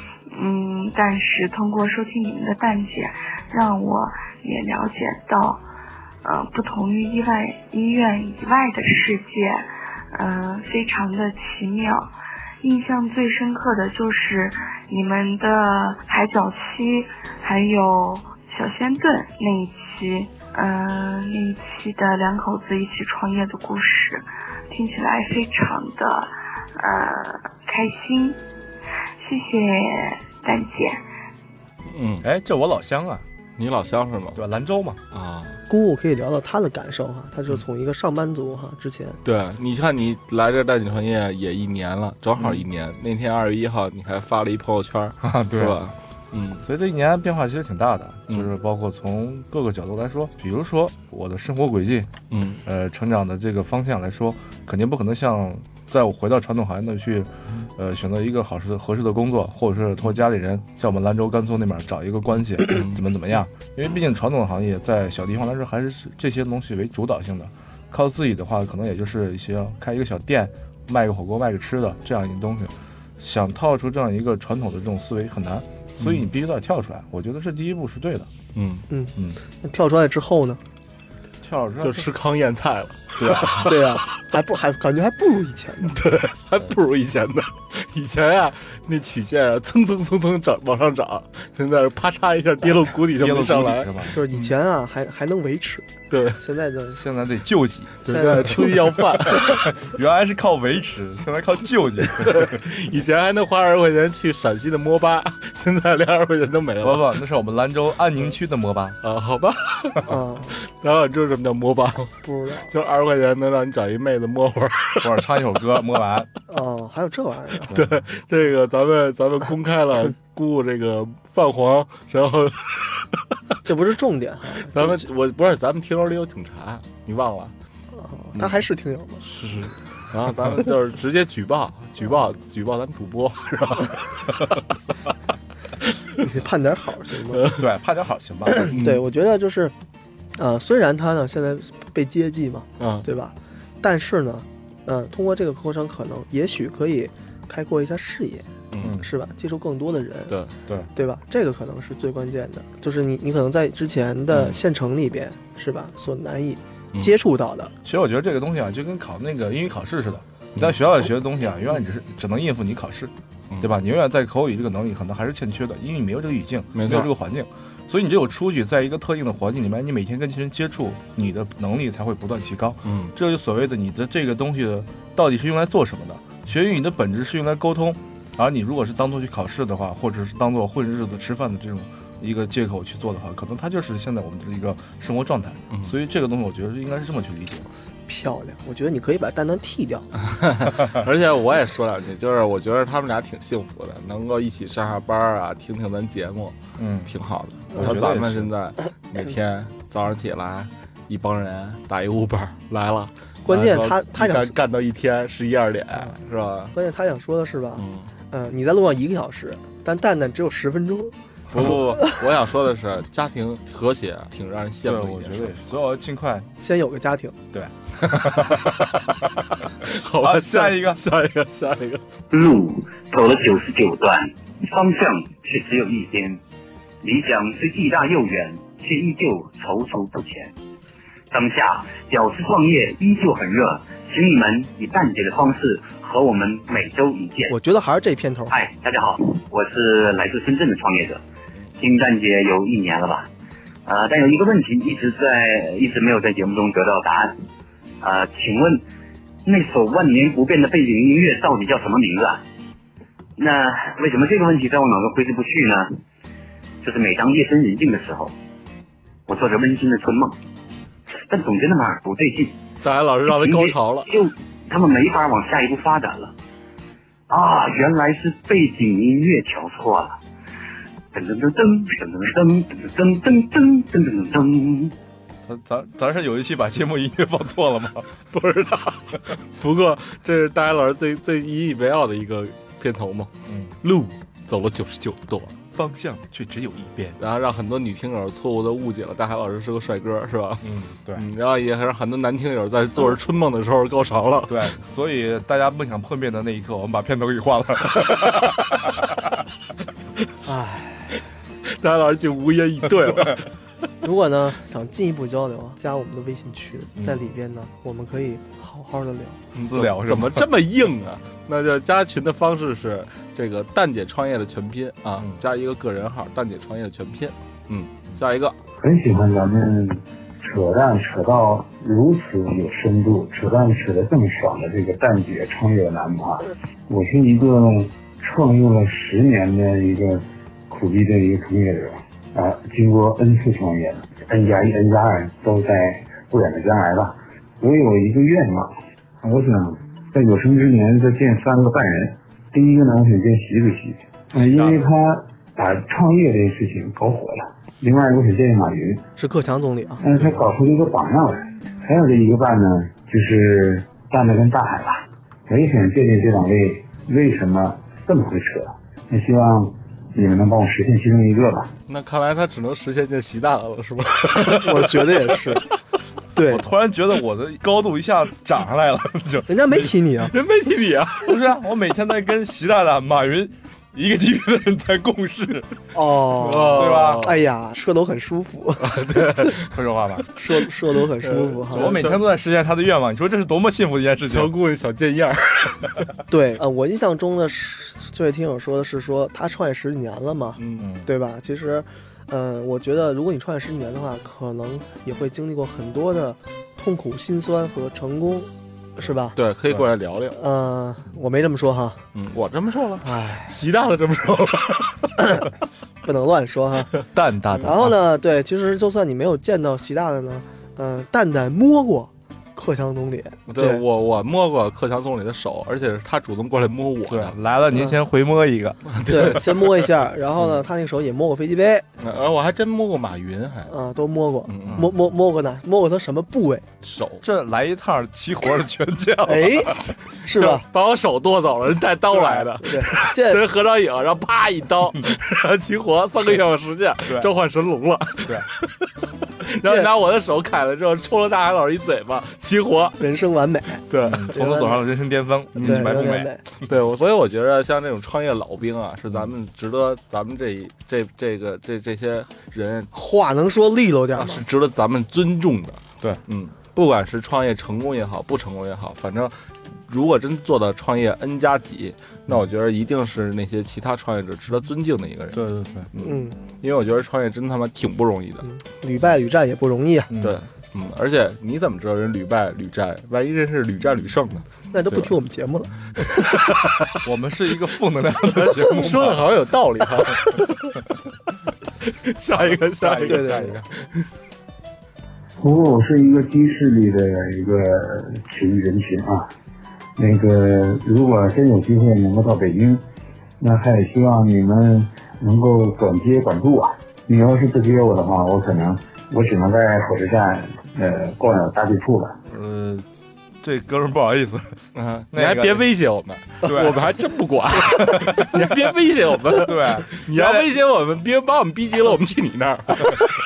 嗯，但是通过收听你们的蛋姐，让我也了解到，呃，不同于医外医院以外的世界，嗯、非常的奇妙。印象最深刻的就是你们的海角七，还有小仙炖那一期，嗯、那一期的两口子一起创业的故事，听起来非常的呃开心。谢谢丹姐。嗯，哎，这我老乡啊，你老乡是吗？对吧？兰州嘛。啊，姑姑可以聊聊她的感受哈，她就从一个上班族哈，之前对，你看你来这带你创业也一年了，正好一年。那天二月一号你还发了一朋友圈，啊，对吧？嗯，所以这一年变化其实挺大的，嗯就是包括从各个角度来说，比如说我的生活轨迹，嗯，呃，成长的这个方向来说，肯定不可能像在我回到传统行业那去，呃，选择一个好适合适的工作，或者是托家里人像我们兰州、甘肃那边找一个关系，怎么怎么样？因为毕竟传统行业在小地方来说还是这些东西为主导性的，靠自己的话，可能也就是一些开一个小店，卖个火锅、卖个吃的这样一个东西。想套出这样一个传统的这种思维很难，所以你必须得跳出来。我觉得这第一步是对的。嗯嗯嗯，那跳出来之后呢？就吃糠咽菜了，对啊，对啊，还不还感觉还不如以前呢。对，还不如以前呢。以前呀、那曲线啊，蹭蹭蹭蹭涨往上涨，现在是啪嚓一下跌落谷底就没上来，是吧？就是以前啊，还还能维持，对，现在的现在得救济，对，现在秋季要饭，原来是靠维持，现在靠救济。以前还能花二十块钱去陕西的摩巴，现在连二十块钱都没不了。不不，那是我们兰州安宁区的摩巴。啊，好吧，啊，然后你知道什么叫摩巴吗？不知道。就是二十块钱能让你找一妹子摸会儿，或者唱一首歌，摸完。哦，还有这玩意儿呢？对，这个咱们咱们公开了雇这个泛黄，然后这不是重点 哈。咱们我不是咱们听友里有警察，你忘了？哦他还是听友吗？是是。然后咱们就是直接举报，举报举报咱们主播，是吧？你判点好行吗？对，判点好行吧？对，我觉得就是，呃，虽然他呢现在被接济嘛，嗯，对吧？但是呢，呃，通过这个过程，可能也许可以开阔一下视野，嗯，是吧？接触更多的人，对对对吧？这个可能是最关键的，就是你你可能在之前的县城里边，是吧？所难以接触到的。其实我觉得这个东西啊，就跟考那个英语考试似的，你在学校里学的东西啊，永远只是只能应付你考试，对吧？你永远在口语这个能力可能还是欠缺的，因为你没有这个语境，没错有这个环境，所以你只有出去，在一个特定的环境里面，你每天跟人接触，你的能力才会不断提高。嗯，这就所谓的你的这个东西到底是用来做什么的？学英语的本质是用来沟通，而你如果是当做去考试的话，或者是当做混日子吃饭的这种。一个借口去做的话，可能它就是现在我们的一个生活状态，嗯、所以这个东西我觉得应该是这么去理解。漂亮，我觉得你可以把蛋蛋剃掉。而且我也说两句，就是我觉得他们俩挺幸福的，能够一起上下班啊，听听咱节目，嗯，挺好的。我说咱们现在每天早上起来，一帮人打一 Uber 来了，关键他他想干干到一天十一二点，是吧？关键他想说的是吧？嗯，呃，你在路上一个小时，但蛋蛋只有十分钟。不不不，我想说的是，家庭和谐挺让人羡慕的一件事。所以我要尽快先有个家庭。对。好吧，下一个，下一个，下一个。路走了九十九段，方向却只有一边。理想虽既大又远，却依旧踌躇不前。当下屌丝创业依旧很热，请你们以蛋姐的方式和我们每周一见。我觉得还是这片头。嗨，大家好，我是来自深圳的创业者，听蛋姐有一年了吧？呃，但有一个问题一直在，一直没有在节目中得到答案。呃，请问那首万年不变的背景音乐到底叫什么名字啊？那为什么这个问题在我脑中挥之不去呢？就是每当夜深人静的时候，我做着温馨的春梦，但总觉得哪儿不对劲。大海老师让他高潮了，就他们没法往下一步发展了。啊，原来是背景音乐调错了。噔噔噔噔噔噔噔噔噔噔噔噔噔噔。咱咱咱是有一期把节目音乐放错了吗？不知道。不过这是大海老师最最引以为傲的一个片头嘛。嗯，路走了九十九度，方向却只有一边，然后让很多女听友错误的误解了大海老师是个帅哥，是吧？嗯，对。嗯，然后也让很多男听友在做着春梦的时候高潮了。对，所以大家梦想破灭的那一刻，我们把片头给换了。哎。大海老师竟无言以对了。如果呢想进一步交流，加我们的微信群，在里边呢，我们可以好好的聊私聊。怎么这么硬啊？那就加群的方式是这个蛋姐创业的全拼啊，加一个个人号蛋姐创业的全拼。嗯，下一个。很喜欢咱们扯淡扯到如此有深度，扯淡扯得这么爽的这个蛋姐创业的男孩。我是一个创业了十年的一个。苦逼的一个从业者啊，经过 N 次创业，N 加一、N 加二都在不远的将来吧。我有一个愿望，我想在有生之年再见三个半人。第一个呢，我想见习主席，啊，因为他把创业这件事情搞火了。另外一个，我想见见马云，是克强总理啊。但是他搞出了一个榜样来。还有这一个半呢，就是蛋蛋跟大海吧。我也想见见这两位为什么这么会扯。那希望。你们能帮我实现其中一个吧？那看来他只能实现这习大大了，是吧？我觉得也是。对，我突然觉得我的高度一下涨上来了，就人家没提你啊，人没提你啊，不是啊，我每天在跟习大大、马云一个级别的人在共事，哦，对吧？哎呀，说的我很舒服，对，会说话吧？说说的我很舒服哈。我每天都在实现他的愿望，你说这是多么幸福的一件事情？小姑娘小贱样儿。对，呃，我印象中的是。这位听友说的是说他创业十几年了嘛，嗯，对吧？其实，呃，我觉得如果你创业十几年的话，可能也会经历过很多的痛苦、心酸和成功，是吧？对，可以过来聊聊。呃，我没这么说哈，嗯，我这么说了，哎，习大大这么说了，不能乱说哈。蛋大大。然后呢，对，其实就算你没有见到习大大呢，呃，蛋蛋摸过克强总理。对我，我摸过克强总理的手，而且是他主动过来摸我的。来了，您先回摸一个。对，先摸一下，然后呢，他那个手也摸过飞机杯，呃，我还真摸过马云，还啊，都摸过，摸摸摸过哪？摸过他什么部位？手。这来一趟齐活的全将，哎，是吧？把我手剁走了，人带刀来的。对，这人合张影，然后啪一刀，然后齐活三个愿望实现，召唤神龙了。对。然后拿我的手砍了之后，抽了大海老师一嘴巴，齐活，人生完美。对，从此走上了人生巅峰，对，白富美。对，我所以我觉得像这种创业老兵啊，是咱们值得咱们这这这个这这些人话能说利落点吗？是值得咱们尊重的。对，嗯，不管是创业成功也好，不成功也好，反正如果真做到创业 N 加几，那我觉得一定是那些其他创业者值得尊敬的一个人。对对对，嗯，因为我觉得创业真他妈挺不容易的，屡败屡战也不容易啊。对。嗯，而且你怎么知道人屡败屡战？万一人是屡战屡胜呢？那都不听我们节目了。我们是一个负能量的 节目，说的好像有道理哈。下一个，下一个，下一个。不过我是一个低视力的一个群人群啊。那个，如果真有机会能够到北京，那还希望你们能够管接管住啊。你要是不接我的话，我可能我只能在火车站。呃，挂了大地铺吧。呃，这哥们不好意思，啊，你还别威胁我们，对，我们还真不管。你还别威胁我们，对，你要威胁我们，别把我们逼急了，我们去你那儿。